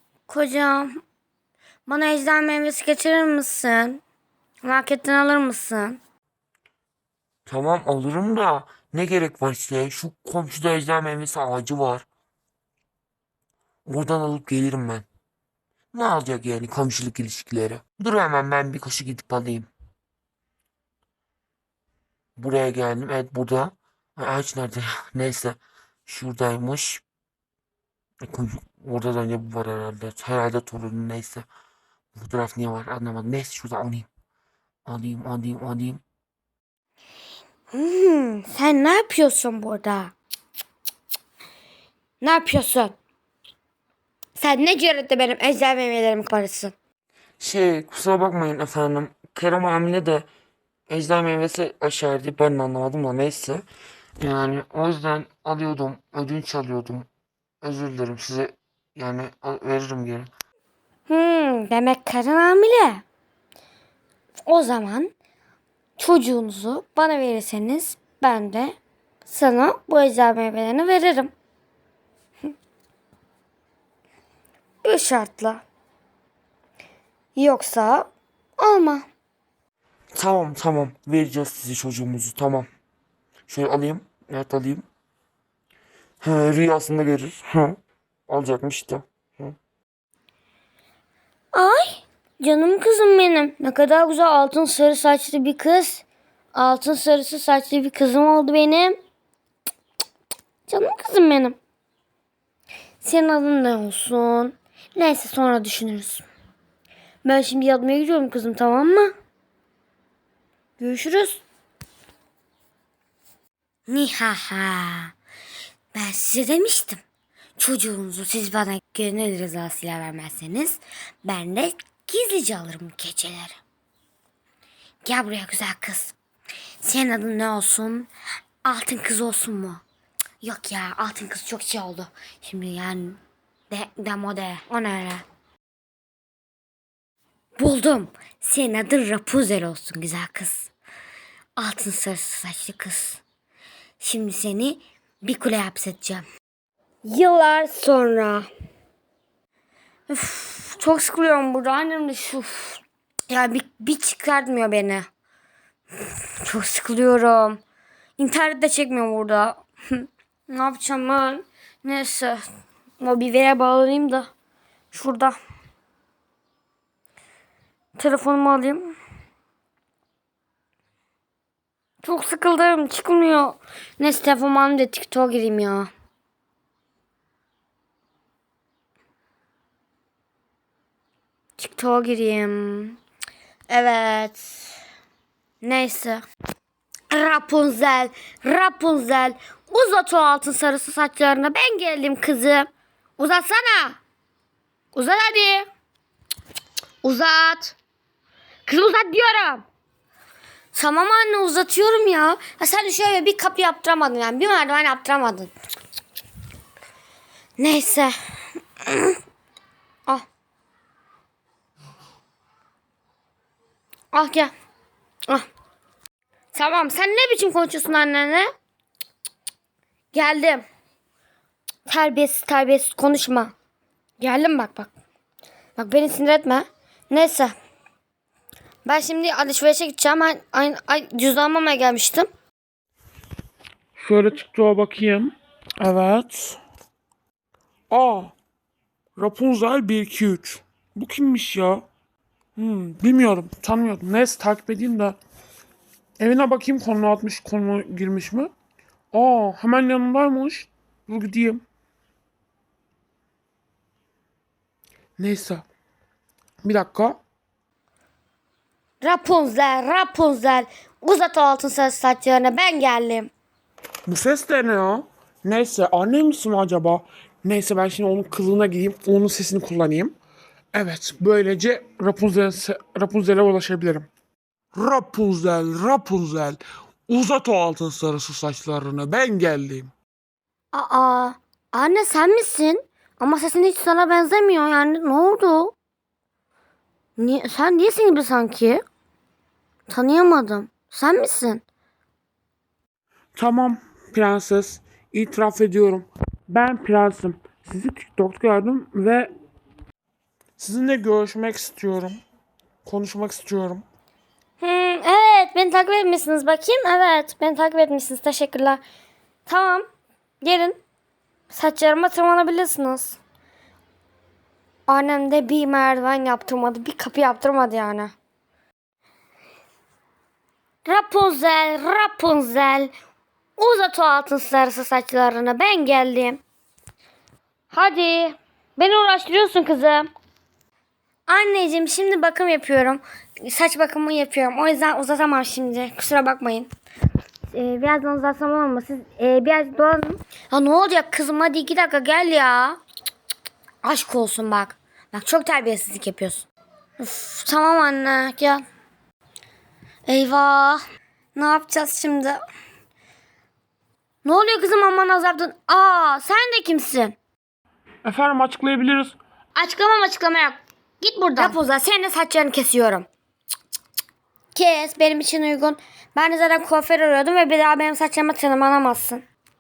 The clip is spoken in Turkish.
Kocam bana ejder meyvesi getirir misin? Marketten alır mısın? Tamam alırım da ne gerek var işte şu komşuda ejder meyvesi ağacı var. Oradan alıp gelirim ben. Ne alacak yani komşuluk ilişkileri? Dur hemen ben bir kaşı gidip alayım. Buraya geldim. Evet burada. Ağaç nerede? Neyse. Şuradaymış. E, Orada da ne bu var herhalde. Herhalde torunun neyse. Fotoğraf niye var anlamadım. Neyse şurada alayım. Alayım alayım alayım. Hmm, sen ne yapıyorsun burada? Ne yapıyorsun? Sen ne cüretle benim ejder meyvelerimi parasın? Şey kusura bakmayın efendim. Kerem hamile de ejder meyvesi aşerdi. Ben de anlamadım da neyse. Yani o yüzden alıyordum. Ödünç alıyordum. Özür dilerim size. Yani veririm geri. Hmm, demek karın hamile. O zaman çocuğunuzu bana verirseniz ben de sana bu ejder meyvelerini veririm. Bir şartla. Yoksa alma. Tamam tamam. Vereceğiz size çocuğumuzu. Tamam. Şöyle alayım. Evet alayım. Ha, rüyasında görür. Ha. Alacakmış da. Ay canım kızım benim. Ne kadar güzel altın sarı saçlı bir kız. Altın sarısı saçlı bir kızım oldu benim. Canım kızım benim. Senin adın ne olsun? Neyse sonra düşünürüz. Ben şimdi yatmaya gidiyorum kızım tamam mı? Görüşürüz. Nihaha. Ben size demiştim. Çocuğunuzu siz bana gönül rızasıyla vermezseniz ben de gizlice alırım geceleri. Gel buraya güzel kız. Senin adın ne olsun? Altın kız olsun mu? Yok ya altın kız çok şey oldu. Şimdi yani de, demode o ne öyle? Buldum. Senin adın Rapunzel olsun güzel kız. Altın sarısı saçlı kız. Şimdi seni bir kule hapsedeceğim. Yıllar sonra. Üf, çok sıkılıyorum burada. Annem de şu. Ya bir, bir çıkartmıyor beni. Çok sıkılıyorum. İnternet de çekmiyor burada. ne yapacağım ben? Neyse. Mobilere bağlanayım da. Şurada. Telefonumu alayım. Çok sıkıldım. Çıkmıyor. Neyse telefonumu alayım da TikTok'a gireyim ya. TikTok'a gireyim. Evet. Neyse. Rapunzel, Rapunzel. Uzat o altın sarısı saçlarını. Ben geldim kızım. Uzatsana. Uzat hadi. Uzat. Kız uzat diyorum. Tamam anne uzatıyorum ya. Ha sen şöyle bir kapı yaptıramadın yani. Bir merdiven yaptıramadın. Neyse. Al. Al gel. Al. Tamam sen ne biçim konuşuyorsun annene? Geldim. Terbiyesiz terbiyesiz konuşma. Geldim bak bak. Bak beni sinir etme. Neyse. Ben şimdi alışverişe gideceğim. Ben ay, ay, cüzdanımı almaya gelmiştim. Şöyle TikTok'a bakayım. Evet. Aa. Rapunzel 1 2 3. Bu kimmiş ya? Hmm, bilmiyorum. Tanımıyordum. Neyse takip edeyim de. Evine bakayım konu atmış, konu girmiş mi? Aa, hemen yanındaymış. Dur gideyim. Neyse. Bir dakika. Rapunzel, Rapunzel. Uzat o altın sarı saçlarını. Ben geldim. Bu ses de ne ya? Neyse anne misin acaba? Neyse ben şimdi onun kılığına gideyim. Onun sesini kullanayım. Evet böylece Rapunzel, Rapunzel'e ulaşabilirim. Rapunzel, Rapunzel. Uzat o altın sarısı saçlarını. Ben geldim. Aa, anne sen misin? Ama sesin hiç sana benzemiyor yani. Ne oldu? Niye, sen değilsin gibi sanki. Tanıyamadım. Sen misin? Tamam prenses. itiraf ediyorum. Ben Prensim. Sizi TikTok'ta gördüm ve sizinle görüşmek istiyorum. Konuşmak istiyorum. Hmm, evet beni takip etmişsiniz bakayım. Evet beni takip etmişsiniz. Teşekkürler. Tamam. Gelin. Saçlarıma tırmanabilirsiniz. Annem de bir merdiven yaptırmadı. Bir kapı yaptırmadı yani. Rapunzel, Rapunzel. Uzat o altın sarısı saçlarını. Ben geldim. Hadi. Beni uğraştırıyorsun kızım. Anneciğim şimdi bakım yapıyorum. Saç bakımı yapıyorum. O yüzden uzatamam şimdi. Kusura bakmayın. Ee, birazdan uzatsam olur mu? Siz e, biraz dolanın. Ya ne olacak kızım hadi iki dakika gel ya. Aşk olsun bak. Bak çok terbiyesizlik yapıyorsun. Üf, tamam anne gel. Eyvah. Ne yapacağız şimdi? Ne oluyor kızım aman azaptın. Aa sen de kimsin? Efendim açıklayabiliriz. Açıklamam açıklama yok. Git buradan. Rapunzel senin de saçlarını kesiyorum. Cık, cık, cık. Kes benim için uygun. Ben de zaten kuaför arıyordum ve bir daha benim saçlarımı tırmalamazsın.